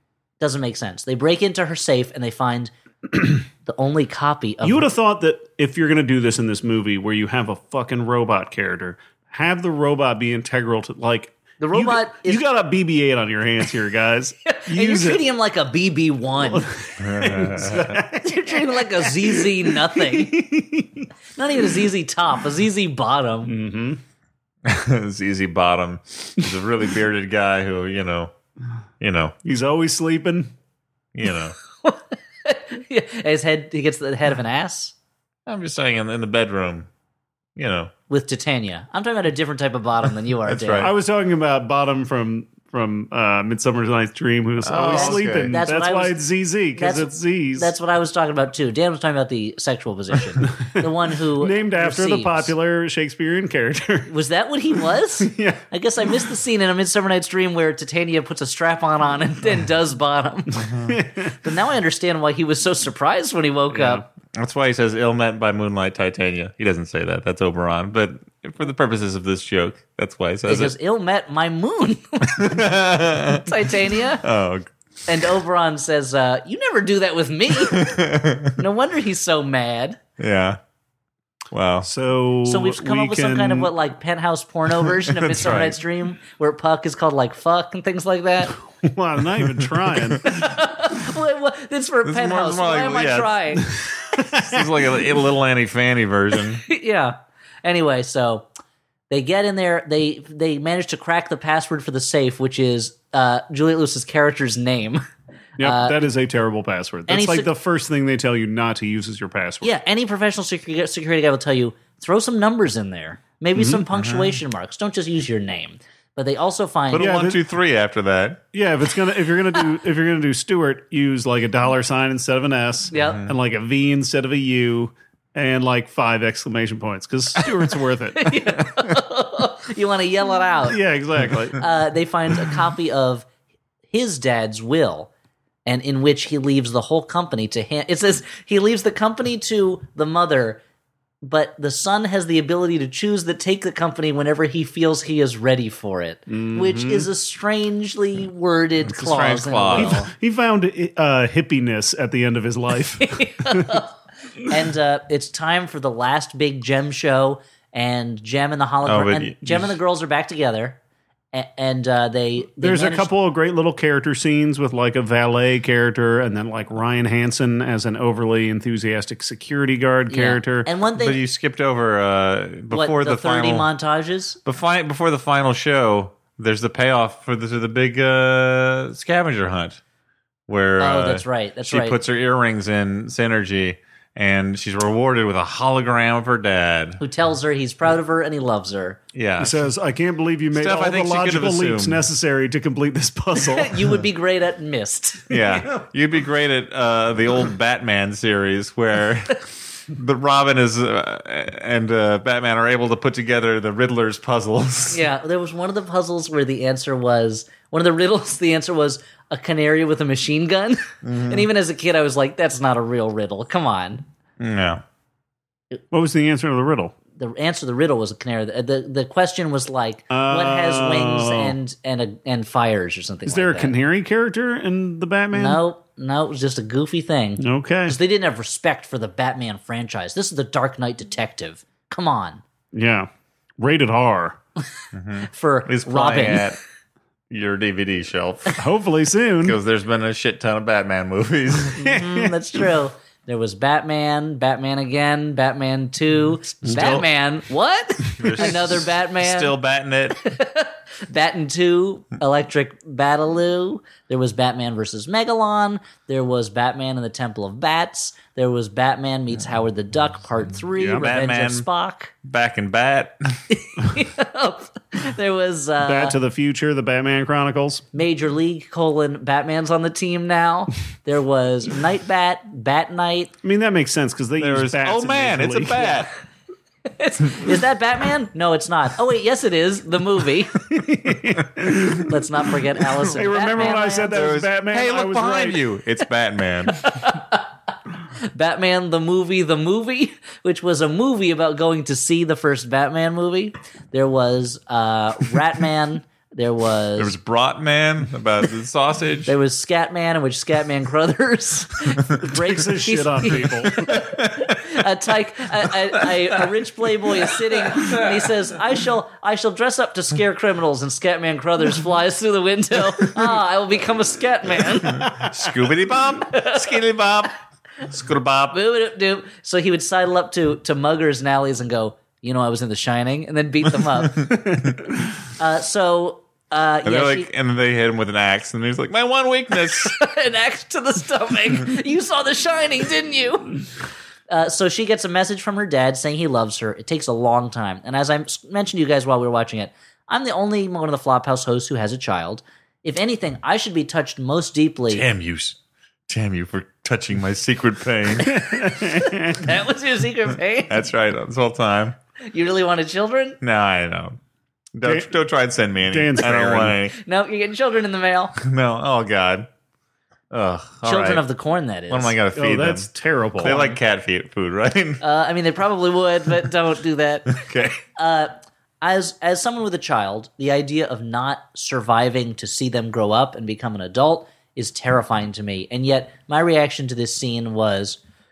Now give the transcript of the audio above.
Doesn't make sense. They break into her safe and they find the only copy of You would have thought that if you're going to do this in this movie where you have a fucking robot character, have the robot be integral to, like, The robot you, is- You got a BB 8 on your hands here, guys. And you're Use it. treating him like a BB one. you're treating him like a ZZ nothing. Not even a ZZ top, a ZZ bottom. Mm-hmm. ZZ Bottom is a really bearded guy who, you know, you know, He's always sleeping. you know. Yeah, Mm. His head, he gets the head of an ass I'm just saying in, in the bedroom, you know. with Titania. I'm talking about a different type of bottom than you are, That's Dan. right. I was talking about Bottom from from uh, Midsummer Night's Dream, who's always okay. sleeping. Oh, That's That's, what I why was- it's ZZ because that's- it's Z's. That's what I was talking about too. Dan was talking about the sexual position, the one who named after the receives. popular Shakespearean character. Was that what he was? yeah, I guess I missed the scene in A Midsummer Night's Dream where Titania puts a strap on on and then does bottom. but now I understand why he was so surprised when he woke up. That's why he says ill met by moonlight Titania. He doesn't say that. That's Oberon. But for the purposes of this joke, that's why he says Because it. ill met my moon, Titania. Oh, And Oberon says, uh, You never do that with me. no wonder he's so mad. yeah. Wow. so So we've come we up with some kind of can- what, like, penthouse porno version of Midsummer right. Night's Dream where Puck is called, like, fuck and things like that. Well, I'm not even trying. Uh, Wait, what? It's for is more- penthouse. more like- Why am yeah, I it's- trying? This is like a, a little Annie Fanny version. yeah. Anyway, so they get in there. They they manage to crack the password for the safe, which is uh, Juliet Lewis's character's name. yep, that is a terrible password. any That's like sec- the first thing they tell you not to use as your password. yeah, any professional security security guy will tell you throw some numbers in there, Mm-hmm. maybe Uh-huh. some punctuation marks. Don't just use your name. But they also find Put a Yeah, one, this- two, three after that. Yeah, if it's gonna if you're gonna do if you're gonna do Stewart, use like a dollar sign instead of an S. Yep. and like a V instead of a U, and like five exclamation points because Stewart's worth it. you want to yell it out. Yeah, exactly. uh, they find a copy of his dad's will, and in which he leaves the whole company to him. It says he leaves the company to the mother, but the son has the ability to choose to take the company whenever he feels he is ready for it, which is a strangely worded Mm-hmm. a clause. strange in a clause. will. he found uh, hippiness at the end of his life. and uh, it's time for the last big gem show. And Gem and the Oh, hologram, but and you- Gem and the girls are back together, and, and uh, they, they There's a manage- couple of great little character scenes with like a valet character, and then like Ryan Hansen as an overly enthusiastic security guard Yeah. character. and one thing But you skipped over uh, what, before the, the, 30 final montages before, before the final show. There's the payoff for the, to the big uh, scavenger hunt, where oh uh, that's right that's she right puts her earrings in Synergy, and she's rewarded with a hologram of her dad. who tells her he's proud of her and he loves her Yeah, he says, "I can't believe you made Stuff I all the think she could have logical leaps assumed. necessary to complete this puzzle." you would be great at mist yeah. You'd be great at uh, the old Batman series where. The Robin is uh, and uh, Batman are able to put together the Riddler's puzzles. yeah there was one of the puzzles where the answer was one of the riddles the answer was a canary with a machine gun Mm-hmm. and even as a kid i was like that's not a real riddle come on Yeah. what was the answer to the riddle? the answer to the riddle was a canary. The the, the question was like what has wings Oh. and and a, and fires or something. Is there a canary character in the Batman? No, no, it was just a goofy thing. Okay. 'Cause they didn't have respect for the Batman franchise. This is the Dark Knight Detective. Come on, Yeah. Rated R. for He's playing Robin. at your DVD shelf Hopefully soon. because there's been a shit ton of Batman movies. Mm, that's true. There was Batman, Batman again, Batman Two, Batman. What? There's Another s- Batman. Still batting it. Batten 2, Electric Bataloo. There was Batman versus Megalon. There was Batman and the Temple of Bats. There was Batman meets Howard the Duck, Part 3, Yeah, Revenge Batman. of Spock. Back and bat. there was uh, Bat to the Future, the Batman Chronicles. Major League, colon, Batman's on the team now. There was Night Bat, Bat Knight. I mean, that makes sense because they There use was, bats. oh in man, Major it's a League. bat. Is that Batman? No, it's not. Oh, wait, yes, it is. The movie. Let's not forget Alice. Hey, remember when I said that There was, was- Batman? Hey, I look was behind right. you. It's Batman. Batman the movie, the movie, which was a movie about going to see the first Batman movie. There was uh, Ratman. there was. there was Bratman about the sausage. there was Scatman, in which Scatman Crothers breaks Piece of shit on people. a, tyke, a, a, a, a rich playboy is sitting, and he says, "I shall, I shall dress up to scare criminals." And Scatman Crothers flies through the window. Ah, I will become a Scatman. Scoobity bop, skitty bop, scooter bop. Boop-a-doop-doop. so he would sidle up to to muggers and alleys and go, "You know, I was in The Shining," and then beat them up. uh, so uh, And yeah, they're like, she- and they hit him with an axe, and he's like, "My one weakness." an axe to the stomach. you saw The Shining, didn't you? Uh, so she gets a message from her dad saying he loves her. It takes a long time, and as I s- mentioned to you guys while we were watching it, I'm the only one of the Flophouse hosts who has a child. If anything, I should be touched most deeply. Damn you! s- Damn you for touching my secret pain. That was your secret pain. That's right. This whole time. You really wanted children? No, I don't. Don't, Dan- don't try and send me any. Dan's I don't barren. want any. No, you're getting children in the mail. No. Oh God. Ugh. all children right. of the corn. That is. What am I gonna feed Oh, them? that's terrible. They like cat feed food, right? Uh, I mean, they probably would, but don't do that. okay. As as someone with a child, the idea of not surviving to see them grow up and become an adult is terrifying to me. And yet, my reaction to this scene was,